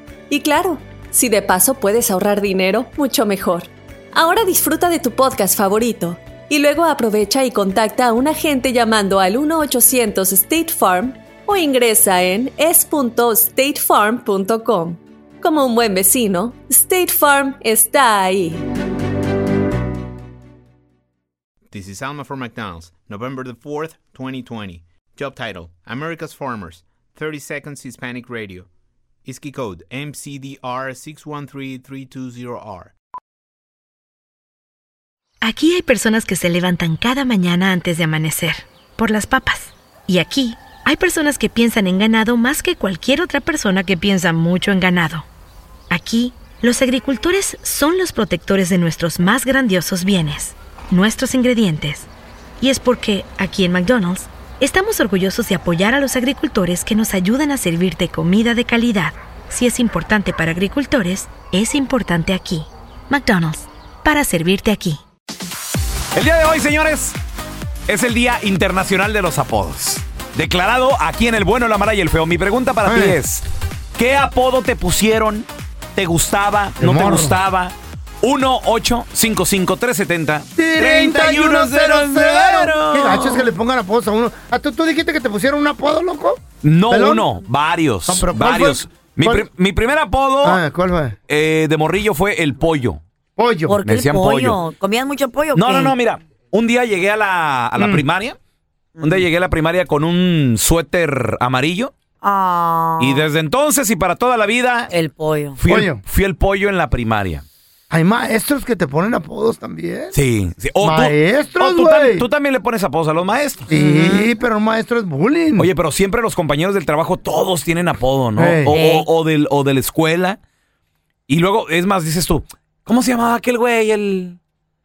Y claro, si de paso puedes ahorrar dinero, mucho mejor. Ahora disfruta de tu podcast favorito y luego aprovecha y contacta a un agente llamando al 1-800 State Farm o ingresa en es.statefarm.com. Como un buen vecino, State Farm está ahí. This is Alma for McDonald's, November the 4th, 2020. Job title America's Farmers, 30 Seconds Hispanic Radio. ISKI code MCDR613320R. Aquí hay personas que se levantan cada mañana antes de amanecer, por las papas. Y aquí hay personas que piensan en ganado más que cualquier otra persona que piensa mucho en ganado. Aquí, los agricultores son los protectores de nuestros más grandiosos bienes, nuestros ingredientes. Y es porque, aquí en McDonald's, estamos orgullosos de apoyar a los agricultores que nos ayudan a servirte comida de calidad. Si es importante para agricultores, es importante aquí. McDonald's, para servirte aquí. El día de hoy, señores, es el Día Internacional de los Apodos. Declarado aquí en El Bueno, la Mala y el Feo. Mi pregunta para ti Eh. es: ¿Qué apodo te pusieron? ¿Te gustaba? De ¿No te morro. gustaba? 1 855 370 Qué gacho es que le pongan apodos a uno. ¿A tú, tú dijiste que te pusieron un apodo, loco? No ¿Pelón? uno, varios. No, pero ¿cuál varios. fue? Mi, ¿Cuál? pri- mi primer apodo Ah, ¿cuál fue? eh, de morrillo fue el pollo. Pollo. ¿Por Me qué decían el pollo? pollo. ¿Comías mucho pollo? o No, qué? no, Mm. no, mira. Un día llegué a la, a la primaria. Un día llegué a la primaria con un suéter amarillo. Ah, Y desde entonces y para toda la vida el pollo. fui, Pollo. El, fui el pollo en la primaria. Hay maestros que te ponen apodos también. Sí. sí. O tú- Maestros, o tú, güey. tam- tú también le pones apodos a los maestros. Sí, pero un maestro es bullying. Oye, pero siempre los compañeros del trabajo todos tienen apodo, ¿no? Ey. O, o- Ey. o del, o de la escuela. Y luego, es más, dices tú, ¿cómo se llamaba aquel güey? El.